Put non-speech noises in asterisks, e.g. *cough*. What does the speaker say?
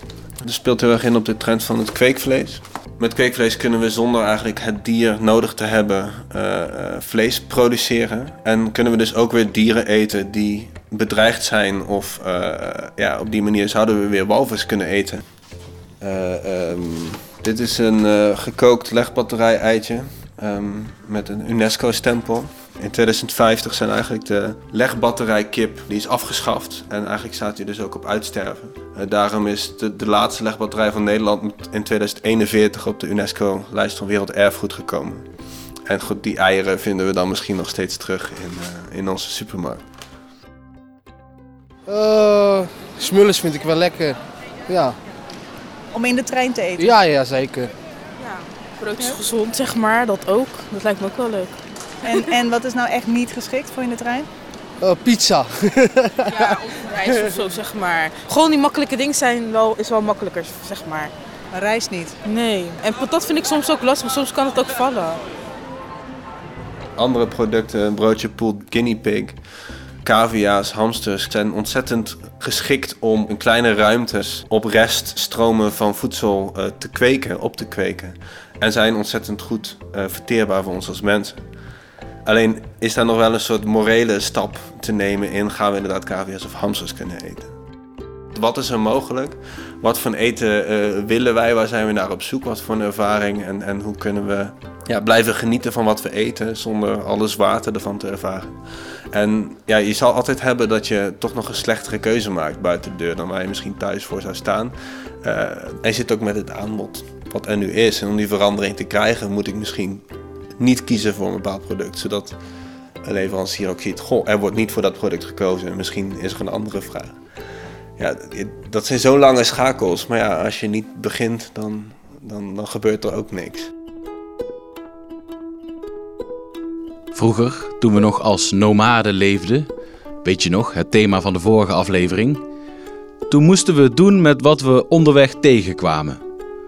Dat speelt heel erg in op de trend van het kweekvlees. Met kweekvlees kunnen we zonder eigenlijk het dier nodig te hebben uh, uh, vlees produceren. En kunnen we dus ook weer dieren eten die bedreigd zijn. Of uh, ja, op die manier zouden we weer walvis kunnen eten. Um, dit is een gekookt legbatterij-eitje um, met een UNESCO-stempel. In 2050 zijn eigenlijk de legbatterijkip die is afgeschaft. En eigenlijk staat hij dus ook op uitsterven. Uh, daarom is de, de, laatste legbatterij van Nederland in 2041 op de UNESCO-lijst van Werelderfgoed gekomen. En goed, die eieren vinden we dan misschien nog steeds terug in, eh, in onze supermarkt. Uh, smullers vind ik wel lekker. Ja. Om in de trein te eten? Ja, ja zeker. Brood is gezond, zeg maar. Dat ook. Dat lijkt me ook wel leuk. En, en wat is nou echt niet geschikt voor in de trein? Uh, pizza. Ja, of rijst of zo, *laughs* zeg maar. Gewoon die makkelijke dingen zijn wel, is wel makkelijker, zeg maar. Maar rijst niet? Nee. En patat vind ik soms ook lastig, maar soms kan het ook vallen. Andere producten, een broodje pulled guinea pig, cavia's, hamsters zijn ontzettend geschikt om in kleine ruimtes op reststromen van voedsel uh, te kweken, op te kweken. En zijn ontzettend goed uh, verteerbaar voor ons als mensen. Alleen is daar nog wel een soort morele stap te nemen in: gaan we inderdaad cavia's of hamsters kunnen eten? Wat is er mogelijk? Wat voor eten uh, willen wij? Waar zijn we naar op zoek? Wat voor een ervaring? En, en hoe kunnen we ja, blijven genieten van wat we eten zonder alle zwaarte ervan te ervaren? En ja, je zal altijd hebben dat je toch nog een slechtere keuze maakt buiten de deur dan waar je misschien thuis voor zou staan. Uh, en je zit ook met het aanbod wat er nu is. En om die verandering te krijgen, moet ik misschien niet kiezen voor een bepaald product. Zodat een leverancier ook ziet, goh, er wordt niet voor dat product gekozen. Misschien is er een andere vraag. Ja, dat zijn zo lange schakels. Maar ja, als je niet begint, dan, dan, dan gebeurt er ook niks. Vroeger, toen we nog als nomaden leefden, weet je nog, het thema van de vorige aflevering, toen moesten we het doen met wat we onderweg tegenkwamen.